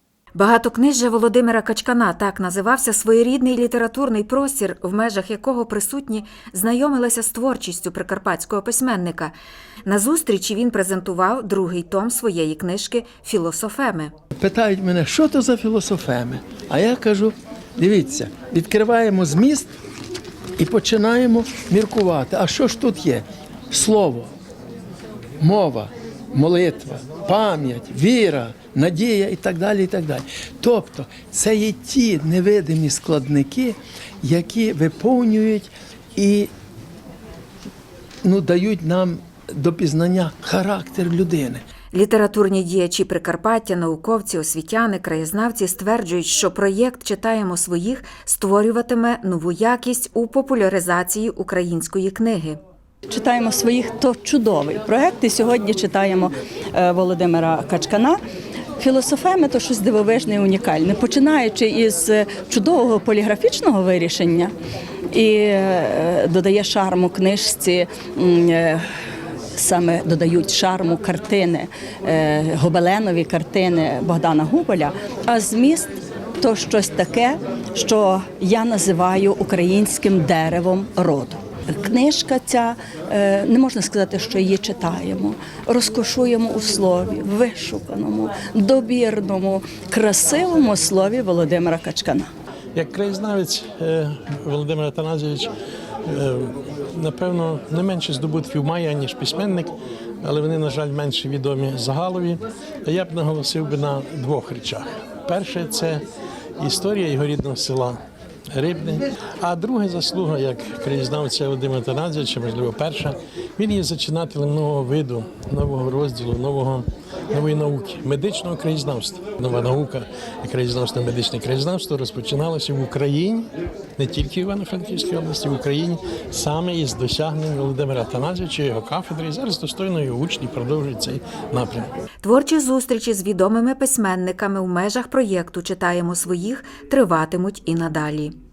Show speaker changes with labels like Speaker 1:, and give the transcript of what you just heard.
Speaker 1: Багатокнижжя Володимира Качкана так називався своєрідний літературний простір, в межах якого присутні знайомилися з творчістю прикарпатського письменника. На зустрічі він презентував другий том своєї книжки Філософеми.
Speaker 2: Питають мене, що то за філософеми? А я кажу: дивіться, відкриваємо зміст і починаємо міркувати. А що ж тут є? Слово, мова, молитва, пам'ять, віра, надія і так далі. і так далі. Тобто, це є ті невидимі складники, які виповнюють і ну, дають нам до пізнання характер людини.
Speaker 1: Літературні діячі Прикарпаття, науковці, освітяни, краєзнавці стверджують, що проєкт Читаємо своїх створюватиме нову якість у популяризації української книги.
Speaker 3: Читаємо своїх то чудовий проект. І сьогодні читаємо е, Володимира Качкана. Філософеми то щось дивовижне і унікальне, починаючи із е, чудового поліграфічного вирішення і е, додає шарму книжці. Саме додають шарму картини, гобеленові картини Богдана Губоля. А зміст то щось таке, що я називаю українським деревом роду. Книжка ця е, не можна сказати, що її читаємо, розкошуємо у слові, вишуканому, добірному, красивому слові Володимира Качкана.
Speaker 4: Як краєзнавець е, Володимир Атаназійович, е, напевно, не менше здобутків має, ніж письменник, але вони, на жаль, менше відомі загалові. Я б наголосив би на двох речах. Перше це історія його рідного села. Рибне. А друга заслуга, як краєзнавця Володимира Танадзевича, можливо, перша, він є зачинателем нового виду, нового розділу, нового, нової науки, медичного краєзнавства. Нова наука і краєзнавство, медичне краєзнавство розпочиналося в Україні, не тільки в Івано-Франківській області, в Україні, саме із досягнень Володимира Танадзевича, його кафедри. І зараз достойно його учні продовжують цей напрямок.
Speaker 1: Творчі зустрічі з відомими письменниками в межах проєкту Читаємо своїх триватимуть і надалі.